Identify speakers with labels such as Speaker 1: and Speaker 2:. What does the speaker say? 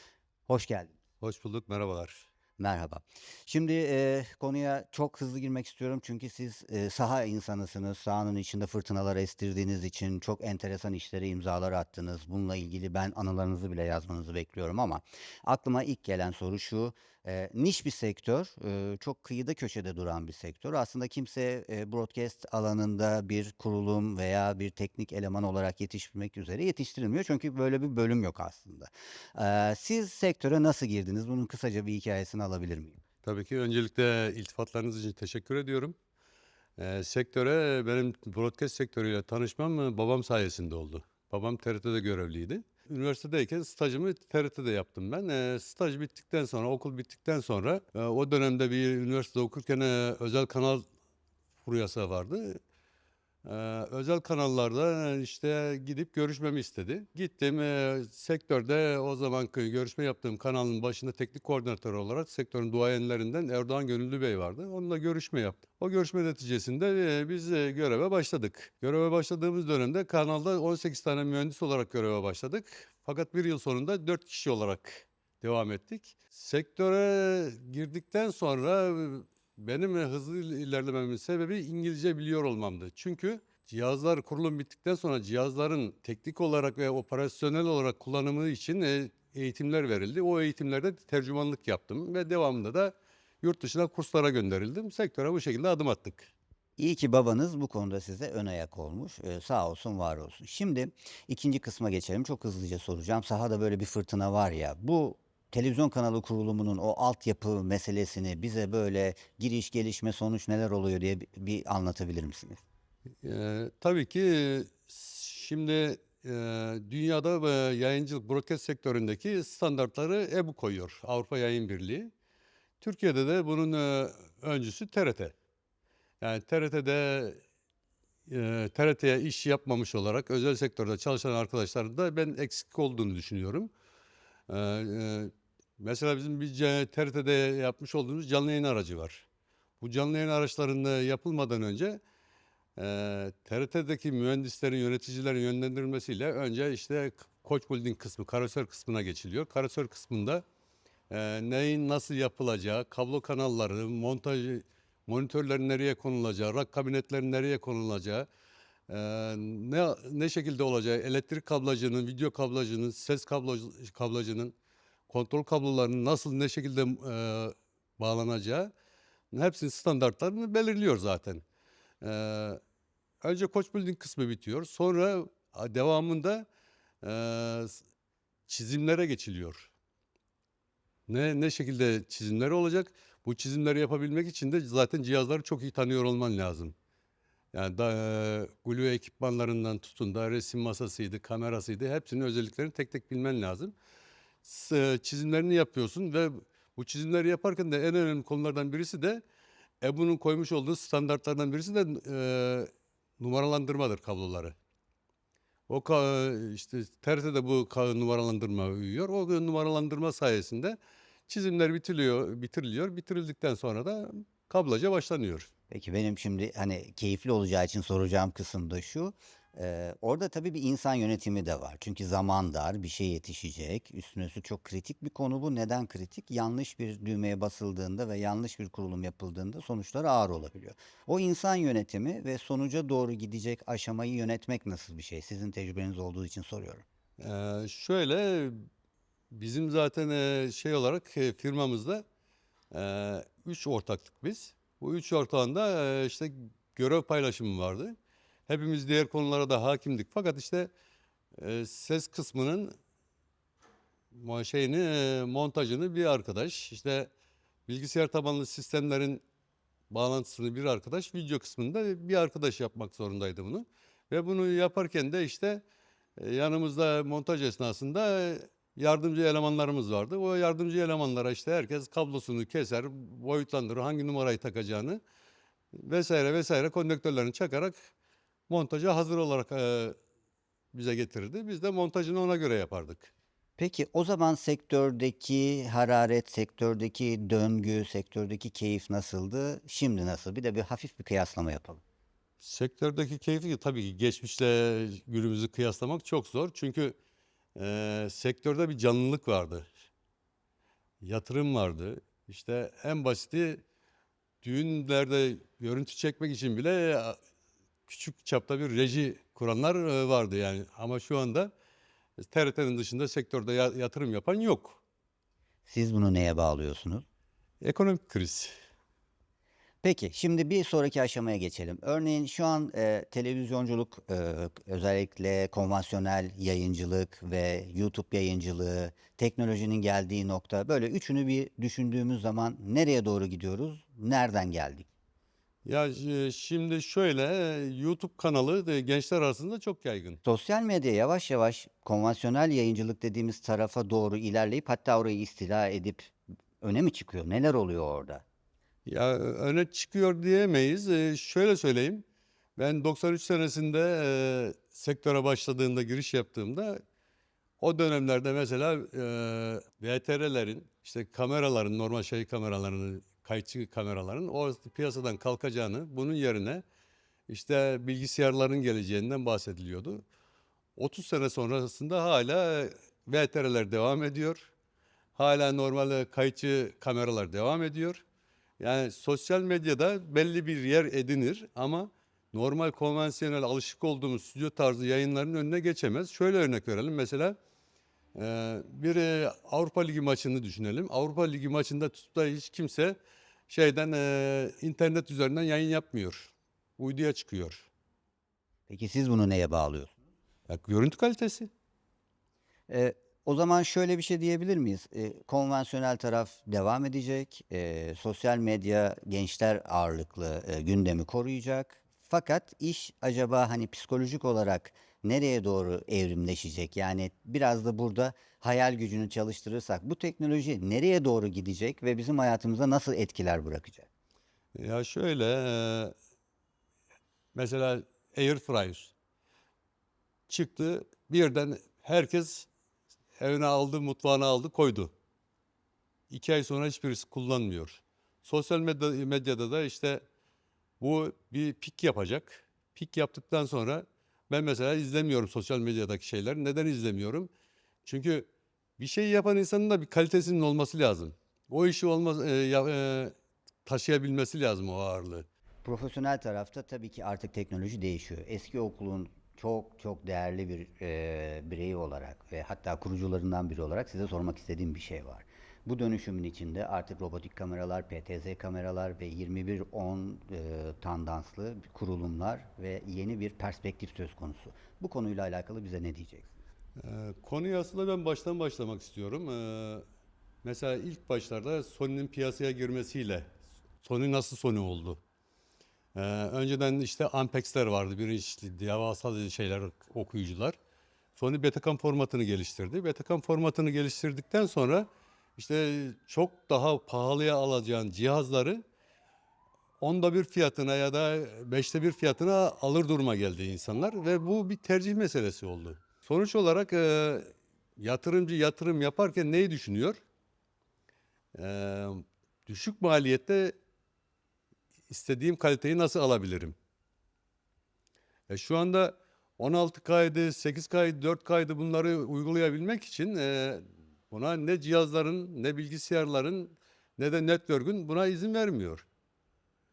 Speaker 1: Hoş geldin.
Speaker 2: Hoş bulduk, merhabalar.
Speaker 1: Merhaba. Şimdi e, konuya çok hızlı girmek istiyorum çünkü siz e, saha insanısınız. Sahanın içinde fırtınalar estirdiğiniz için çok enteresan işlere imzalar attınız. Bununla ilgili ben anılarınızı bile yazmanızı bekliyorum ama aklıma ilk gelen soru şu. E, niş bir sektör, e, çok kıyıda köşede duran bir sektör. Aslında kimse e, broadcast alanında bir kurulum veya bir teknik eleman olarak yetiştirmek üzere yetiştirilmiyor. Çünkü böyle bir bölüm yok aslında. E, siz sektöre nasıl girdiniz? Bunun kısaca bir hikayesini alabilir miyim?
Speaker 2: Tabii ki öncelikle iltifatlarınız için teşekkür ediyorum. Ee, sektöre, benim broadcast sektörüyle tanışmam e, babam sayesinde oldu. Babam TRT'de görevliydi. Üniversitedeyken stajımı TRT'de yaptım ben. Ee, staj bittikten sonra, okul bittikten sonra e, o dönemde bir üniversitede okurken e, özel kanal furyası vardı. Ee, özel kanallarda işte gidip görüşmemi istedi. Gittim e, sektörde o zaman görüşme yaptığım kanalın başında teknik koordinatör olarak sektörün duayenlerinden Erdoğan Gönüllü Bey vardı. Onunla görüşme yaptım. O görüşme neticesinde e, biz e, göreve başladık. Göreve başladığımız dönemde kanalda 18 tane mühendis olarak göreve başladık. Fakat bir yıl sonunda 4 kişi olarak devam ettik. Sektöre girdikten sonra benim hızlı ilerlememin sebebi İngilizce biliyor olmamdı. Çünkü cihazlar kurulum bittikten sonra cihazların teknik olarak ve operasyonel olarak kullanımı için e, eğitimler verildi. O eğitimlerde tercümanlık yaptım ve devamında da yurt dışına kurslara gönderildim. Sektöre bu şekilde adım attık.
Speaker 1: İyi ki babanız bu konuda size ön ayak olmuş. Ee, sağ olsun, var olsun. Şimdi ikinci kısma geçelim. Çok hızlıca soracağım. Sahada böyle bir fırtına var ya. Bu televizyon kanalı kurulumunun o altyapı meselesini bize böyle giriş, gelişme, sonuç neler oluyor diye bir, anlatabilir misiniz?
Speaker 2: Ee, tabii ki şimdi e, dünyada e, yayıncılık broadcast sektöründeki standartları EBU koyuyor. Avrupa Yayın Birliği. Türkiye'de de bunun e, öncüsü TRT. Yani TRT'de e, TRT'ye iş yapmamış olarak özel sektörde çalışan arkadaşların da ben eksik olduğunu düşünüyorum. E, e, mesela bizim bir TRT'de yapmış olduğumuz canlı yayın aracı var. Bu canlı yayın araçlarının yapılmadan önce e, TRT'deki mühendislerin, yöneticilerin yönlendirilmesiyle önce işte Koç Holding kısmı, karosör kısmına geçiliyor. Karosör kısmında e, neyin nasıl yapılacağı, kablo kanalları, montaj, monitörlerin nereye konulacağı, rak kabinetlerin nereye konulacağı, e, ne ne şekilde olacağı, elektrik kablacının, video kablacının, ses kablo, kablacının, kontrol kablolarının nasıl ne şekilde e, bağlanacağı hepsinin standartlarını belirliyor zaten. E, önce Koç Building kısmı bitiyor. Sonra devamında e, çizimlere geçiliyor. Ne ne şekilde çizimler olacak? Bu çizimleri yapabilmek için de zaten cihazları çok iyi tanıyor olman lazım. Yani da e, ekipmanlarından tutun da resim masasıydı, kamerasıydı hepsinin özelliklerini tek tek bilmen lazım. Çizimlerini yapıyorsun ve bu çizimleri yaparken de en önemli konulardan birisi de EBU'nun koymuş olduğu standartlardan birisi de e, numaralandırmadır kabloları. O işte TRT'de bu ka- numaralandırma uyuyor. O numaralandırma sayesinde çizimler bitiriliyor, bitiriliyor. Bitirildikten sonra da kabloca başlanıyor.
Speaker 1: Peki benim şimdi hani keyifli olacağı için soracağım kısım da şu. Ee, orada tabii bir insan yönetimi de var. Çünkü zaman dar, bir şey yetişecek. Üstüne üstlük çok kritik bir konu bu. Neden kritik? Yanlış bir düğmeye basıldığında ve yanlış bir kurulum yapıldığında sonuçlar ağır olabiliyor. O insan yönetimi ve sonuca doğru gidecek aşamayı yönetmek nasıl bir şey? Sizin tecrübeniz olduğu için soruyorum.
Speaker 2: Ee, şöyle bizim zaten şey olarak firmamızda üç ortaklık biz. Bu üç ortağında e, işte görev paylaşımı vardı. Hepimiz diğer konulara da hakimdik. Fakat işte e, ses kısmının şeyini e, montajını bir arkadaş, işte bilgisayar tabanlı sistemlerin bağlantısını bir arkadaş, video kısmında bir arkadaş yapmak zorundaydı bunu. Ve bunu yaparken de işte yanımızda montaj esnasında yardımcı elemanlarımız vardı. O yardımcı elemanlara işte herkes kablosunu keser, boyutlandırır, hangi numarayı takacağını vesaire vesaire konnektörlerini çakarak montaja hazır olarak e, bize getirirdi. Biz de montajını ona göre yapardık.
Speaker 1: Peki o zaman sektördeki hararet, sektördeki döngü, sektördeki keyif nasıldı? Şimdi nasıl? Bir de bir hafif bir kıyaslama yapalım.
Speaker 2: Sektördeki keyfi tabii ki geçmişle günümüzü kıyaslamak çok zor. Çünkü e, sektörde bir canlılık vardı. Yatırım vardı. İşte en basiti düğünlerde görüntü çekmek için bile küçük çapta bir reji kuranlar vardı yani. Ama şu anda TRT'nin dışında sektörde ya- yatırım yapan yok.
Speaker 1: Siz bunu neye bağlıyorsunuz?
Speaker 2: Ekonomik kriz.
Speaker 1: Peki şimdi bir sonraki aşamaya geçelim. Örneğin şu an e, televizyonculuk e, özellikle konvansiyonel yayıncılık ve YouTube yayıncılığı, teknolojinin geldiği nokta böyle üçünü bir düşündüğümüz zaman nereye doğru gidiyoruz? Nereden geldik?
Speaker 2: Ya e, şimdi şöyle YouTube kanalı da gençler arasında çok yaygın.
Speaker 1: Sosyal medya yavaş yavaş konvansiyonel yayıncılık dediğimiz tarafa doğru ilerleyip hatta orayı istila edip öne mi çıkıyor? Neler oluyor orada?
Speaker 2: Ya öne çıkıyor diyemeyiz. Ee, şöyle söyleyeyim. Ben 93 senesinde e, sektöre başladığımda, giriş yaptığımda o dönemlerde mesela e, VTR'lerin, işte kameraların, normal şey kameralarının, kayıtçı kameraların o piyasadan kalkacağını, bunun yerine işte bilgisayarların geleceğinden bahsediliyordu. 30 sene sonrasında hala VTR'ler devam ediyor. Hala normal kayıtçı kameralar devam ediyor. Yani sosyal medyada belli bir yer edinir ama normal konvansiyonel alışık olduğumuz stüdyo tarzı yayınların önüne geçemez. Şöyle örnek verelim. Mesela e, bir Avrupa Ligi maçını düşünelim. Avrupa Ligi maçında tutup da hiç kimse şeyden e, internet üzerinden yayın yapmıyor. Uyduya çıkıyor.
Speaker 1: Peki siz bunu neye bağlıyorsunuz?
Speaker 2: Ya, görüntü kalitesi.
Speaker 1: Ee, o zaman şöyle bir şey diyebilir miyiz? Ee, konvansiyonel taraf devam edecek, ee, sosyal medya gençler ağırlıklı e, gündemi koruyacak. Fakat iş acaba hani psikolojik olarak nereye doğru evrimleşecek? Yani biraz da burada hayal gücünü çalıştırırsak bu teknoloji nereye doğru gidecek ve bizim hayatımıza nasıl etkiler bırakacak?
Speaker 2: Ya şöyle e, mesela air fryer çıktı birden herkes evine aldı mutfağına aldı koydu. İki ay sonra hiçbirisi kullanmıyor. Sosyal medya, medyada da işte bu bir pik yapacak. Pik yaptıktan sonra ben mesela izlemiyorum sosyal medyadaki şeyler. Neden izlemiyorum? Çünkü bir şey yapan insanın da bir kalitesinin olması lazım. O işi olmaz, e, ya- e, taşıyabilmesi lazım o ağırlığı.
Speaker 1: Profesyonel tarafta tabii ki artık teknoloji değişiyor. Eski okulun çok çok değerli bir e, bireyi olarak ve hatta kurucularından biri olarak size sormak istediğim bir şey var. Bu dönüşümün içinde artık robotik kameralar, PTZ kameralar ve 2110 e, tandanslı kurulumlar ve yeni bir perspektif söz konusu. Bu konuyla alakalı bize ne diyeceksiniz?
Speaker 2: Ee, konuya aslında ben baştan başlamak istiyorum. Ee, mesela ilk başlarda Sony'nin piyasaya girmesiyle Sony nasıl Sony oldu? Ee, önceden işte Ampex'ler vardı, birinci devasa şeyler, okuyucular. Sony Betacam formatını geliştirdi. Betacam formatını geliştirdikten sonra işte çok daha pahalıya alacağın cihazları onda bir fiyatına ya da beşte bir fiyatına alır duruma geldi insanlar ve bu bir tercih meselesi oldu. Sonuç olarak e, yatırımcı yatırım yaparken neyi düşünüyor? E, düşük maliyette istediğim kaliteyi nasıl alabilirim? E, şu anda 16 kaydı, 8 kaydı, 4 kaydı bunları uygulayabilmek için e, buna ne cihazların, ne bilgisayarların, ne de network'ün buna izin vermiyor.